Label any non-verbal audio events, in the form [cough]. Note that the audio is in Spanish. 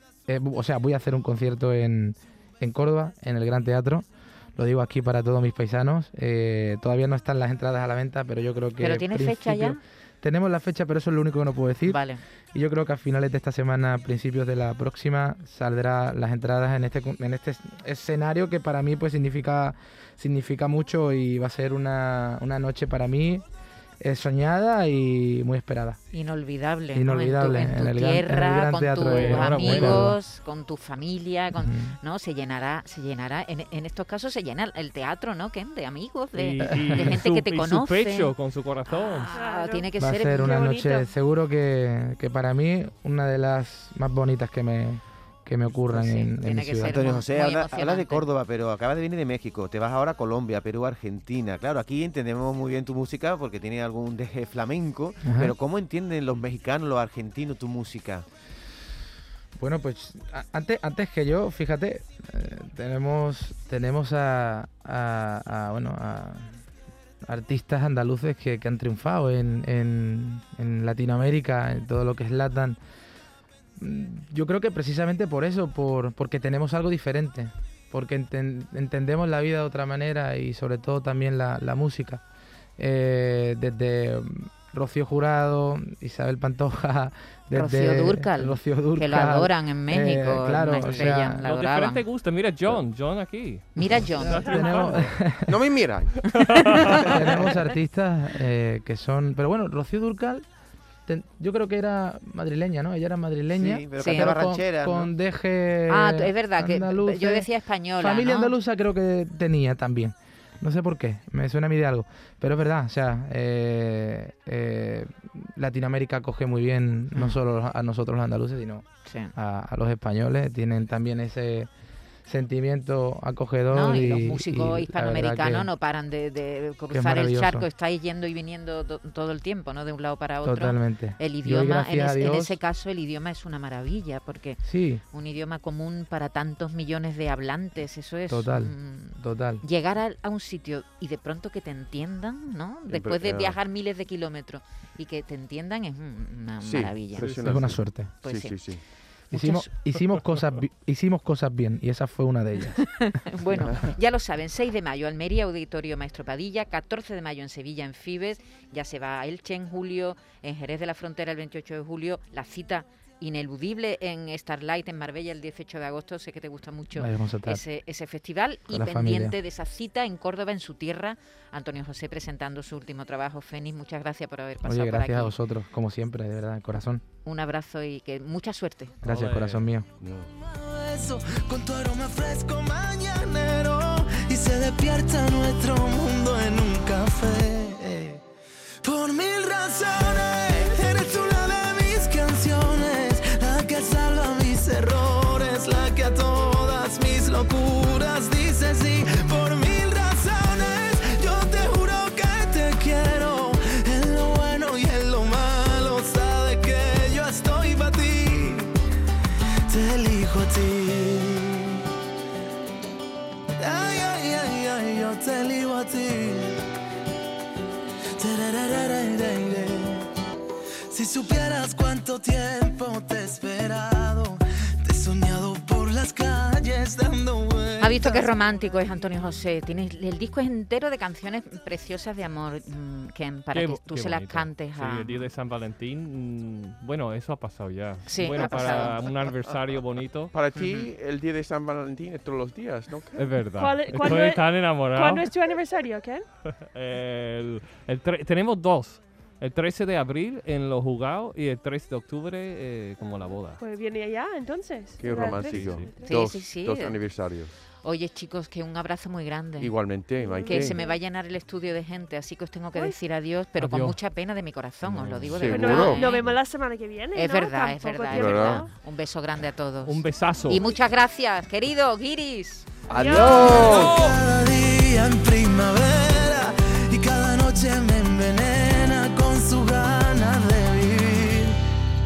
eh, o sea, voy a hacer un concierto en, en Córdoba, en el Gran Teatro. Lo digo aquí para todos mis paisanos. eh, todavía no están las entradas a la venta, pero yo creo que... ¿Pero tienes fecha ya? principio- Tenemos la fecha, pero eso es lo único que no puedo decir. Vale. Y yo creo que a finales de esta semana, principios de la próxima, saldrá las entradas en este, en este escenario que para mí pues significa, significa mucho y va a ser una, una noche para mí eh, soñada y muy esperada. Inolvidable. ¿no? Inolvidable, En tu, en tu en el gran- en el tierra, gran con teatro de- tus Enhorabuena. amigos, con tu familia, con... Ujú. No, se llenará, se llenará. En, en estos casos se llena el teatro, ¿no, Ken? De amigos, de... Y, y gente su, que te y su conoce. pecho con su corazón. Ah, Claro. Tiene que Va a ser, ser una qué noche, bonito. seguro que, que para mí, una de las más bonitas que me, que me ocurran Pues Sí, en, en tiene mi que ciudad. ser. Antonio muy- José, muy habla, hablas emocionante. de Córdoba, pero acabas de venir de México. Te vas ahora a Colombia, Perú, Argentina. Claro, aquí entendemos muy bien tu música porque tiene algún deje flamenco, Ajá. pero ¿cómo entienden los mexicanos, los argentinos tu música? Bueno, pues a- antes, antes que yo, fíjate, eh, tenemos, tenemos a, a- a, bueno, a artistas andaluces que, que han triunfado en, en- en Latinoamérica, en todo lo que es Latam. Mm, Yo creo que precisamente por eso, por, porque tenemos algo diferente, porque enten- entendemos la vida de otra manera y sobre todo también la, la música. Eh, desde mm, Rocío Jurado, Isabel Pantoja, [laughs] desde Rocío Dúrcal, Rocío que lo Dúrcal. adoran en México, Eh, claro, una o sea, estrella, la Los adoraban. diferentes gustos. Mira, John, John aquí. Mira, John, tenemos, No me miras. tenemos artistas eh, que son. Pero bueno, Rocío Durcal, ten- yo creo que era madrileña, ¿no? Ella era madrileña. Sí, pero Sí. cantaba con, rancheras, ¿no? con deje. Ah, tú- es verdad que Eh, andaluces. yo decía española. Familia ¿no? andaluza creo que tenía también. No sé por qué, me suena a mí de algo. Pero es verdad, o sea, eh, eh, Latinoamérica coge muy bien no Mm. solo a nosotros los andaluces, sino Sí. a, a los españoles. Tienen también ese sentimiento acogedor. No, y, los y- y la músicos verdad hispanoamericanos que- no paran de, de cruzar el maravilloso. charco, estáis yendo y viniendo to- todo el tiempo, ¿no? De un lado para otro. Totalmente. El Yo, idioma, en, gracias a es- en Dios, ese caso, el idioma es una maravilla, porque Sí, un idioma común para tantos millones de hablantes, eso es... Total. mm, total. llegar al- a, un sitio y de pronto que te entiendan, ¿no? Después de Impresionante. viajar miles de kilómetros y que te entiendan es un- una Sí, maravilla. impresionante. Es buena suerte. Pues sí, sí. sí, sí. Muchas- Hicimos, hicimos, cosas, bi- hicimos cosas bien y esa fue una de ellas. [laughs] [laughs] Bueno, ya lo saben, 6 de mayo, Almería, Auditorio Maestro Padilla, 14 de mayo en Sevilla, en Fibes, ya se va a Elche en julio, en Jerez de la Frontera el 28 de julio, la cita ineludible en Starlight en Marbella el 18 de agosto. Sé que te gusta mucho Vayamos a tal. ese, ese festival Con y la pendiente familia. de esa cita en Córdoba, en su tierra, Antonio José presentando su último trabajo, Fénix. Muchas gracias por haber pasado Oye, por aquí. gracias a vosotros, como siempre, de verdad, corazón. Un abrazo y que mucha suerte. Gracias, Ole. corazón mío. beso con tu aroma fresco mañanero y se despierta nuestro mundo en un café. Por mil razones, eres una de mis canciones, la que salva mis errores, la que a todas mis locuras dice sí. Por mil razones, yo te juro que te quiero, en lo bueno y en lo malo, sabes que yo estoy para ti te elijo a ti. Ay, ay, ay, ay, yo te elijo a ti. Tararararairare. Si supieras cuánto tiempo te he esperado, te he soñado por las calles dando vueltas. Ha visto qué romántico es Antonio José. Tienes, el disco es entero de canciones preciosas de amor, mm, Ken, para Qué que bo- tú qué se las bonito. cantes ah. Sí, a... el día de San Valentín, mm, bueno, eso ha pasado ya. Sí, bueno, ha para pasado. un aniversario [laughs] bonito, Para ti, el día de San Valentín es todos los días, ¿no? es verdad. ¿Cuál- Estoy cuándo es- tan enamorado. ¿Cuándo es tu aniversario, Ken? El- el tre- tenemos dos. El 13 de abril en los jugados y el 3 de octubre eh, como la boda. Pues viene allá, entonces. Qué Era romántico. tres, Sí, dos, sí, sí. dos aniversarios. Oye, chicos, que un abrazo muy grande. Igualmente, Maite. Que se me va a llenar el estudio de gente, así que os tengo que decir adiós, pero con Adiós. mucha pena de mi corazón, os lo digo de Pues Seguro. verdad. no, ¿eh? nos vemos la semana que viene. Es ¿no? verdad, es Tampoco verdad, es tiene verdad. nada. Un beso grande a todos. Un besazo. y muchas gracias, querido Guiris. ¡Adiós! Cada día en primavera y cada noche me envenena con su ganas de vivir.